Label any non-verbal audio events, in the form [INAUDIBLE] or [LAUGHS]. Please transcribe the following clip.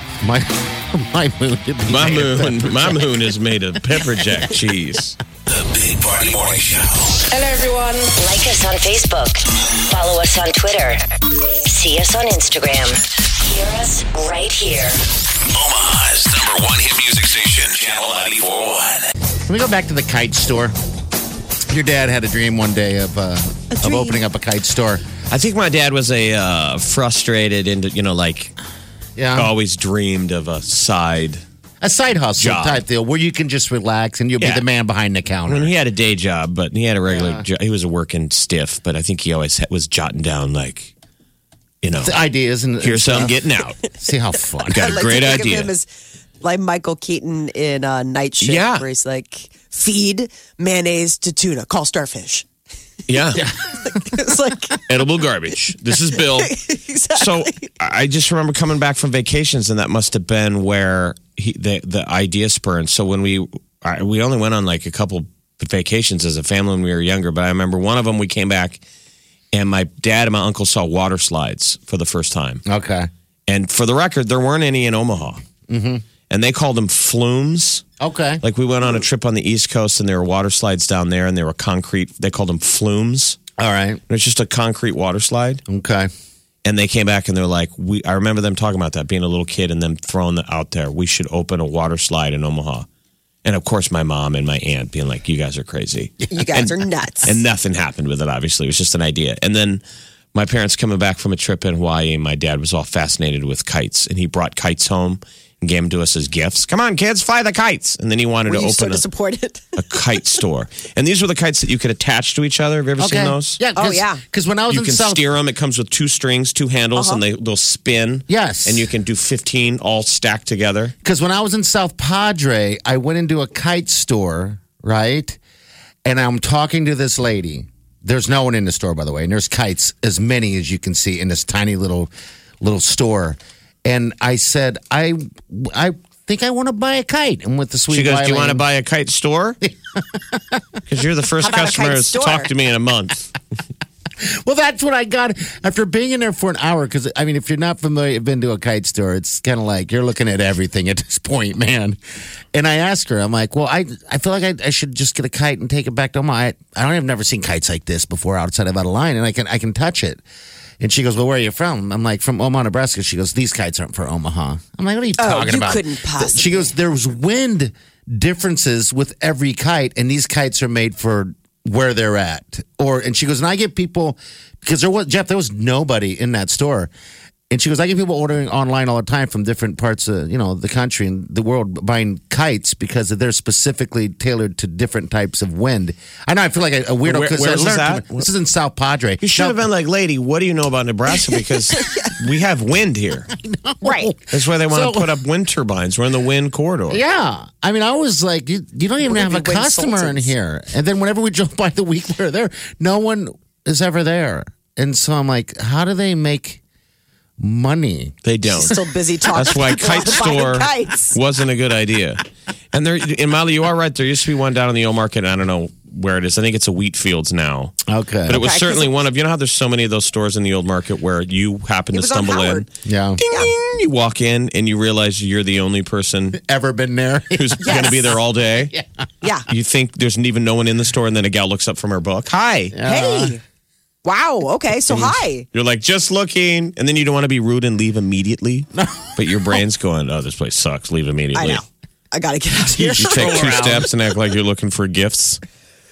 my [LAUGHS] my moon to be My made of moon, pepper my jack. moon is made of pepper jack cheese. The Big Party Morning Show. Hello, everyone. Like us on Facebook. Follow us on Twitter. See us on Instagram. Hear us right here. Omaha's number one hit music station, Channel 941. Can we go back to the kite store? Your dad had a dream one day of uh, of dream. opening up a kite store. I think my dad was a uh, frustrated and you know like Yeah. always dreamed of a side. a side hustle Job. type deal where you can just relax and you'll Yeah. be the man behind the I mean, counter. he had a day job, but he had a regular. job. He was a working stiff, but I think he always ha- was jotting down like, you know, The ideas and here's how I'm getting [LAUGHS] out. See how fun. Got I a like great to think idea. Of him as like Michael Keaton in uh, Night Shift, Yeah. where he's like, feed mayonnaise to tuna, call starfish. [LAUGHS] yeah. It's like, [LAUGHS] edible garbage. This is Bill. [LAUGHS] So I I just remember coming back from vacations, and that must have been where he, the the idea spurned. So when we I, we only went on like a couple vacations as a family when we were younger, but I remember one of them we came back, and my dad and my uncle saw water slides for the first time. Okay. And for the record, there weren't any in Omaha, mm-hmm. and they called them flumes. Okay. Like we went on a trip on the East Coast, and there were water slides down there, and they were concrete. They called them flumes. All right. And it's just a concrete water slide Okay. and they came back and they're like, "We." I remember them talking about that, being a little kid, and them throwing that out there. We should open a water slide in Omaha, and of course, my mom and my aunt being like, "You guys are crazy," [LAUGHS] you guys are nuts. and nothing happened with it. Obviously, it was just an idea. And then my parents coming back from a trip in Hawaii, and my dad was all fascinated with kites, and he brought kites home and gave them to us as gifts. Come on, kids, fly the kites! And then he wanted were to you so open a, disappointed? a kite store, and these were the kites that you could attach to each other. Have you ever seen those? Yeah. Oh, Cause, yeah. Because when I was You in can steer 'em. South, steer them. It comes with two strings, two handles, and they they'll spin. Yes. and you can do fifteen all stacked together. because when I was in South Padre, I went into a kite store, right? And I'm talking to this lady. There's no one in the store, by the way, and there's kites as many as you can see in this tiny little little store. And I said, I I think I want to buy a kite. And with the sweet, She goes, "Do you Wiley want to and- buy a kite store?" Because you're the first about a customer kite who's store? talked to me in a month. Well, that's what I got after being in there for an hour. Because I mean, if you're not familiar, been to a kite store, it's kind of like you're looking at everything at [LAUGHS] this point, man. And I asked her, I'm like, well, I I feel like I, I should just get a kite and take it back to Omaha. I, I don't have never seen kites like this before outside of out of line, and I can I can touch it. And she goes, well, where are you from? I'm like, from Omaha, Nebraska. She goes, these kites aren't for Omaha. I'm like, what are you talking Oh, you about? couldn't possibly. She goes, there was wind differences with every kite, and these kites are made for where they're at. Or and she goes, and I get people because there was Jeff, there was nobody in that store. And she goes, I get people ordering online all the time from different parts of you know the country and the world buying kites because they're specifically tailored to different types of wind. I know I feel like a, a weirdo Where- because where I was learned that? from- this is in South Padre. You should have been like, "Lady, what do you know about Nebraska? Because we have wind here. right. That's why they want to So- put up wind turbines. We're in the wind corridor." Yeah. I mean, I was like, you, you don't even have a gonna be wind customer in sultans. here. And then whenever we [LAUGHS] drove by the week we were there, no one is ever there. And so I'm like, how do they make money? They don't. Still busy talking. [LAUGHS] That's why to people kite about store Kites. wasn't a good idea. And there, in Molly, you are right. There used to be one down in the old market. I don't know where it is. I think it's a wheat fields now. Okay. But it Okay, was 'cause certainly it- one of you know how there's so many of those stores in the old market where you happen It to was on stumble in. Howard. yeah. Ding, ding, you walk in and you realize you're the only person Ever been there? [LAUGHS] [LAUGHS] who's going to be there all day. Yeah. You think there's even no one in the store, and then a gal looks up from her book. Hi. Hey. Wow. Okay. So hi. You're like, just looking. And then you don't want to be rude and leave immediately. But your brain's going, oh, this place sucks. Leave I immediately. know. I gotta get out of here You take two steps and act like you're looking for gifts.